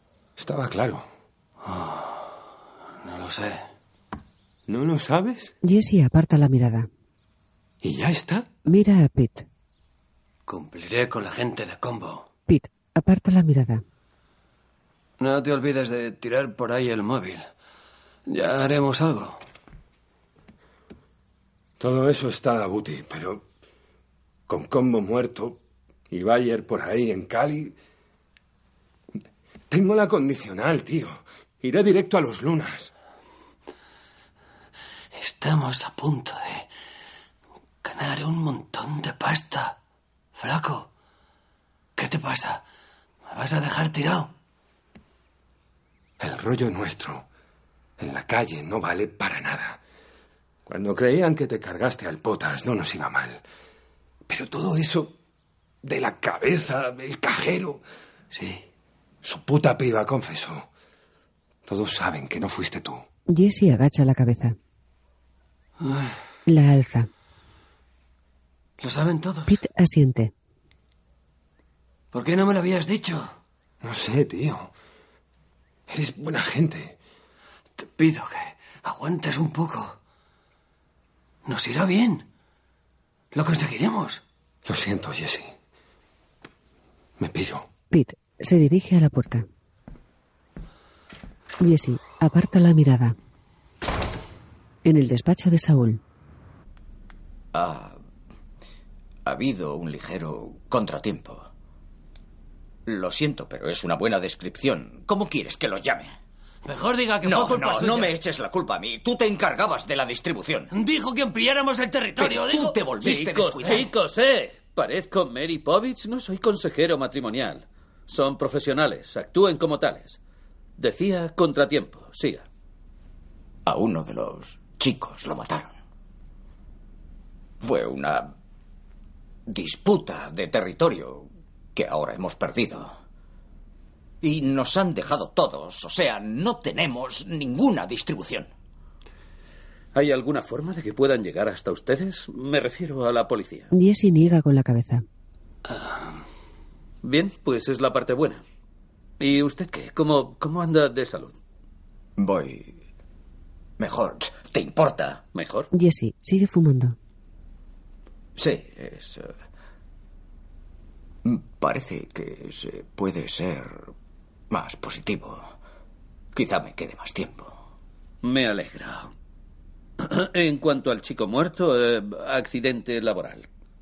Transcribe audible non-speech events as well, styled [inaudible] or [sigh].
Estaba claro. No lo sé. ¿No lo sabes? Jesse aparta la mirada. ¿Y ya está? Mira a Pete. Cumpliré con la gente de Combo. Pete aparta la mirada. No te olvides de tirar por ahí el móvil. Ya haremos algo. Todo eso está a Buti, pero con Combo muerto y Bayer por ahí en Cali. Tengo la condicional, tío. Iré directo a los lunas. Estamos a punto de ganar un montón de pasta. Flaco, ¿qué te pasa? ¿Me vas a dejar tirado? El rollo nuestro en la calle no vale para nada. Cuando creían que te cargaste al potas no nos iba mal. Pero todo eso de la cabeza, del cajero. Sí. Su puta piba confesó. Todos saben que no fuiste tú. Jesse agacha la cabeza. La alza. Lo saben todos. Pete asiente. ¿Por qué no me lo habías dicho? No sé, tío. Eres buena gente. Te pido que aguantes un poco. Nos irá bien. Lo conseguiremos. Lo siento, Jesse. Me piro. Pete se dirige a la puerta. Jesse aparta la mirada. En el despacho de Saúl, Ha habido un ligero contratiempo. Lo siento, pero es una buena descripción. ¿Cómo quieres que lo llame? Mejor diga que No, fue culpa no, suya. no me eches la culpa a mí. Tú te encargabas de la distribución. Dijo que ampliáramos el territorio. Pero dijo- tú te volviste Chicos, descuidado. chicos, eh. Parezco Mary Povich, no soy consejero matrimonial. Son profesionales, actúen como tales. Decía contratiempo, siga. A uno de los chicos lo mataron. Fue una disputa de territorio que ahora hemos perdido. Y nos han dejado todos, o sea, no tenemos ninguna distribución. ¿Hay alguna forma de que puedan llegar hasta ustedes? Me refiero a la policía. Jesse niega con la cabeza. Bien, pues es la parte buena. ¿Y usted qué? ¿Cómo, cómo anda de salud? Voy. Mejor. ¿Te importa? ¿Mejor? Jesse sigue fumando. Sí, es. eh, Parece que se puede ser más positivo. Quizá me quede más tiempo. Me alegra. [clears throat] En cuanto al chico muerto, eh, accidente laboral.